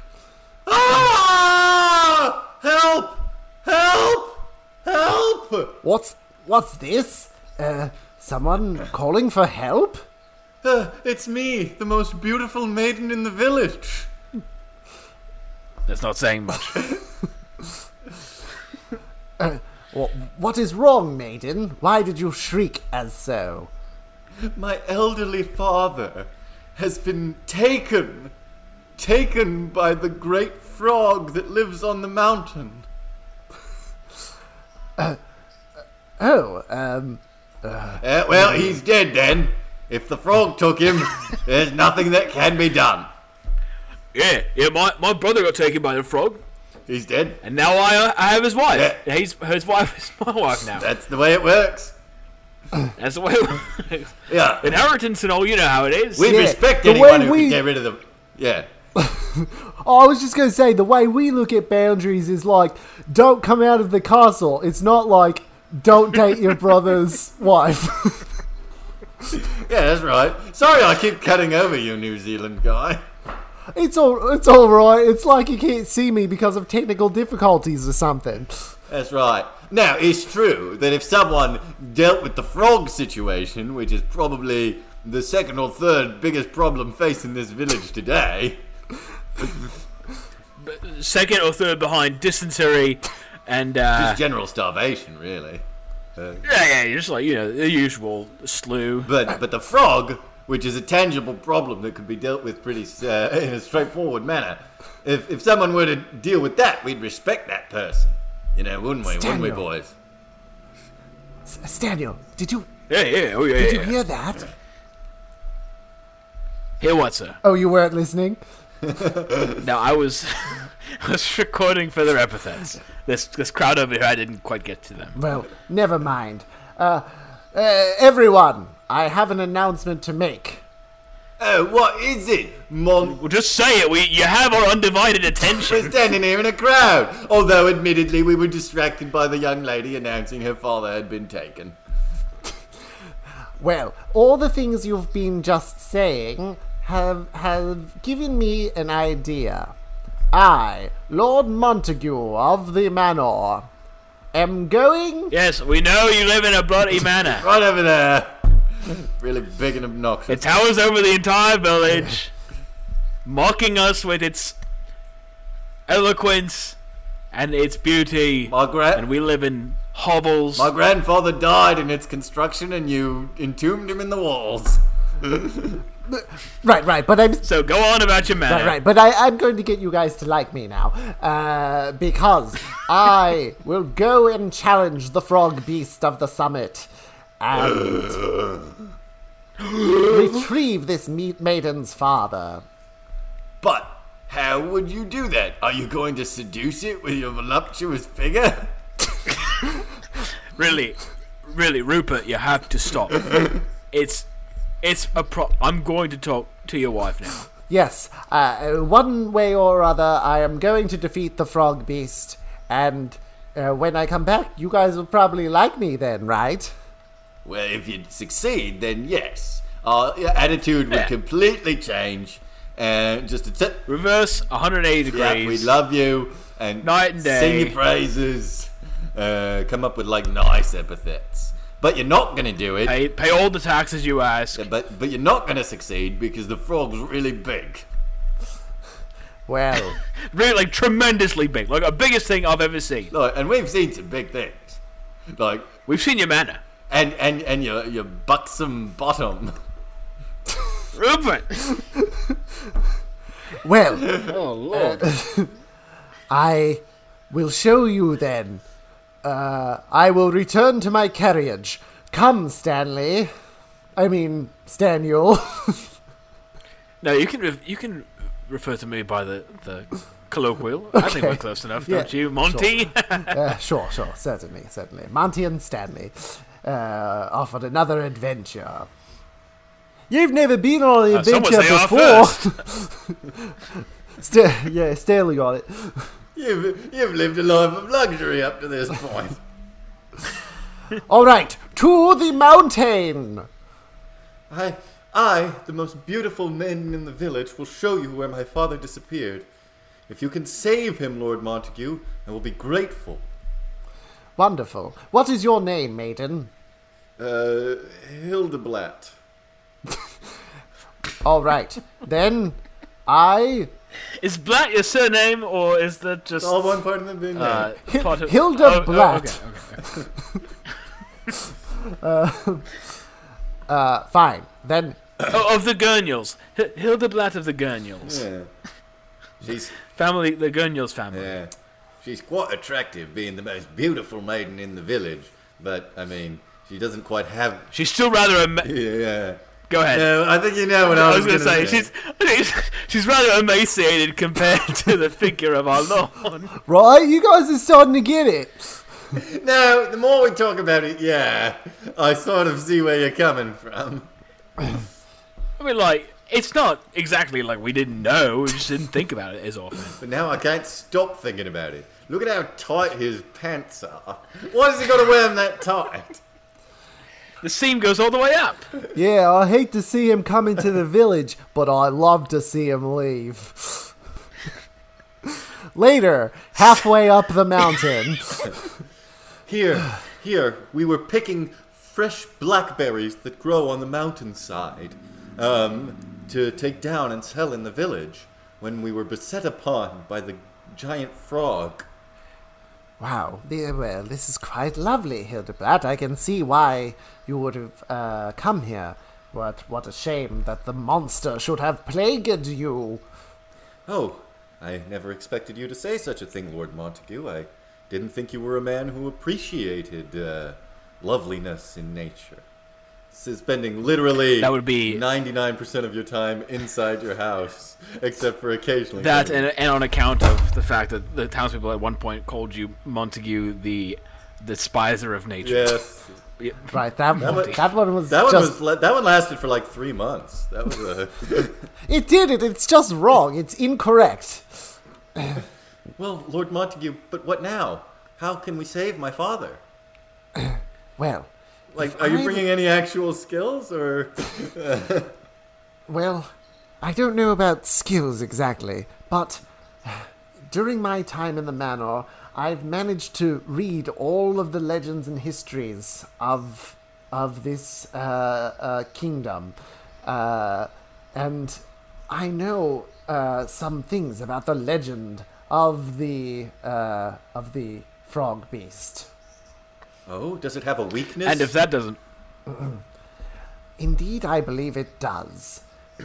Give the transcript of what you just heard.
Ah! Help! Help! Help! What's what's this? Uh, someone calling for help? "Uh, it's me, the most beautiful maiden in the village. That's not saying much. Wha what is wrong, maiden? Why did you shriek as so? My elderly father has been taken, taken by the great frog that lives on the mountain. Oh, um, Uh, well, he's dead then. If the frog took him, there's nothing that can be done. yeah, yeah. My, my brother got taken by the frog, He's dead. and now I uh, I have his wife. Yeah. He's his wife is my wife now. That's the way it works. That's the way. It works. Yeah. Inheritance and all, you know how it is. We Yeah, respect the way anyone who we- can get rid of them. Yeah. oh, I was just going to say the way we look at boundaries is like, don't come out of the castle. It's not like, don't date your brother's wife. Yeah, that's right. Sorry I keep cutting over you, New Zealand guy. It's all, it's all right. It's like you can't see me because of technical difficulties or something. That's right. Now, it's true that if someone dealt with the frog situation, which is probably the second or third biggest problem facing this village today, Second or third behind dysentery, and uh, just general starvation, really. yeah, yeah, just like you know the usual slew. But but the frog, which is a tangible problem that could be dealt with pretty uh, in a straightforward manner, if if someone were to deal with that, we'd respect that person, you know, wouldn't we? Wouldn't we, Stanley. boys? Staniel, did you Yeah, yeah, oh yeah, did you yeah. hear that? Here, what's sir? Oh, you weren't listening. Now I was I was recording for their epithets. This this crowd over here, I didn't quite get to them. Well, never mind. Uh, uh, everyone, I have an announcement to make. Oh, what is it, Mon? Well, just say it. We you have our undivided attention. We're standing here in a crowd. Although, admittedly, we were distracted by the young lady announcing her father had been taken. Well, all the things you've been just saying have have given me an idea. I, Lord Montague of the Manor, am going. yes, we know you live in a bloody manor. Right over there. Really big and obnoxious. It towers over the entire village, mocking us with its eloquence and its beauty. my, gra- And we live in hovels. my grandfather died in its construction, and you entombed him in the walls. Right, right, but I'm So go on about your manor. Right, right, but I, I'm going to get you guys to like me now, uh, because I will go and challenge the frog beast of the summit, and retrieve this meat maiden's father. But how would you do that? Are you going to seduce it with your voluptuous figure? Really, really, Rupert, you have to stop. it's, it's a pro. I'm going to talk to your wife now. Yes, uh, one way or other, I am going to defeat the frog beast, and uh, when I come back, you guys will probably like me then, right? Well, if you succeed, then yes. Our attitude would Yeah. completely change. And just a tip Reverse 180 degrees. yeah, we love you. And Night and Sing day. your praises. Uh, come up with like nice epithets. But you're not going to do it. Pay, pay all the taxes you ask. But, but you're not going to succeed because the frog's really big. Well, Really, like tremendously big, like the biggest thing I've ever seen. Like, and we've seen some big things. Like, We've seen your manor, and, and, and your, your buxom bottom. Rupert. well. I will show you then. Uh, I will return to my carriage. Come, Stanley. I mean, Staniel. No, you can re- you can refer to me by the the colloquial. I think we're close enough, don't Yeah, you, Monty? uh, sure, sure, certainly, certainly. Monty and Stanley uh, offered another adventure. You've never been on an Uh, someone adventure say I before. Sta- yeah, Stanley got it. You've, you've lived a life of luxury up to this point. All right, to the mountain. I, I, the most beautiful maiden in the village, will show you where my father disappeared. If you can save him, Lord Montague, I will be grateful. Wonderful. What is your name, maiden? Uh, Hildeblatt. All right. then I Is Blatt your surname, or is that just All one part of the big uh, name. part of Hilda oh, oh, Blatt. okay, okay. uh fine. Then Oh, of the Gurnules. H- Hilda Blatt of the Gurnules. Yeah. She's Family, the Gurnules family. yeah. She's quite attractive, being the most beautiful maiden in the village. But I mean, she doesn't quite have. She's still rather ama- Yeah. Go ahead. No, I think you know what I, I was going to gonna say, she's, she's she's rather emaciated compared to the figure of our Lord. right, you guys are starting to get it. No, the more we talk about it, yeah, I sort of see where you're coming from. I mean, like, it's not exactly like we didn't know. We just didn't think about it as often. But now I can't stop thinking about it. Look at how tight his pants are. Why does he got to wear them that tight? The seam goes all the way up. Yeah, I hate to see him come into the village, but I love to see him leave. Later, halfway up the mountain. Here, here, we were picking fresh blackberries that grow on the mountainside um, to take down and sell in the village when we were beset upon by the giant frog. Wow, the- well, this is quite lovely, Hildebrat. I can see why you would have uh, come here. What, what a shame that the monster should have plagued you. Oh, I never expected you to say such a thing, Lord Montague. I didn't think you were a man who appreciated uh, loveliness in nature. S- Spending literally That would be- 99% of your time inside your house, except for occasionally. That coming- and, and on account of the fact that the townspeople at one point called you Montague the despiser of nature. Yes. Right, that, one, one- that one was That one, just. was, la- that one lasted for like three months. That was a. It did it, it's just wrong, it's incorrect. well, Lord Montague, but what now? How can we save my father? Well, Like, are you I- bringing any actual skills or. Well, I don't know about skills exactly, but during my time in the manor, I've managed to read all of the legends and histories of of this uh, uh, kingdom, uh, and I know uh, some things about the legend of the uh, of the frog beast. Oh, does it have a weakness? And if that doesn't. Indeed, I believe it does.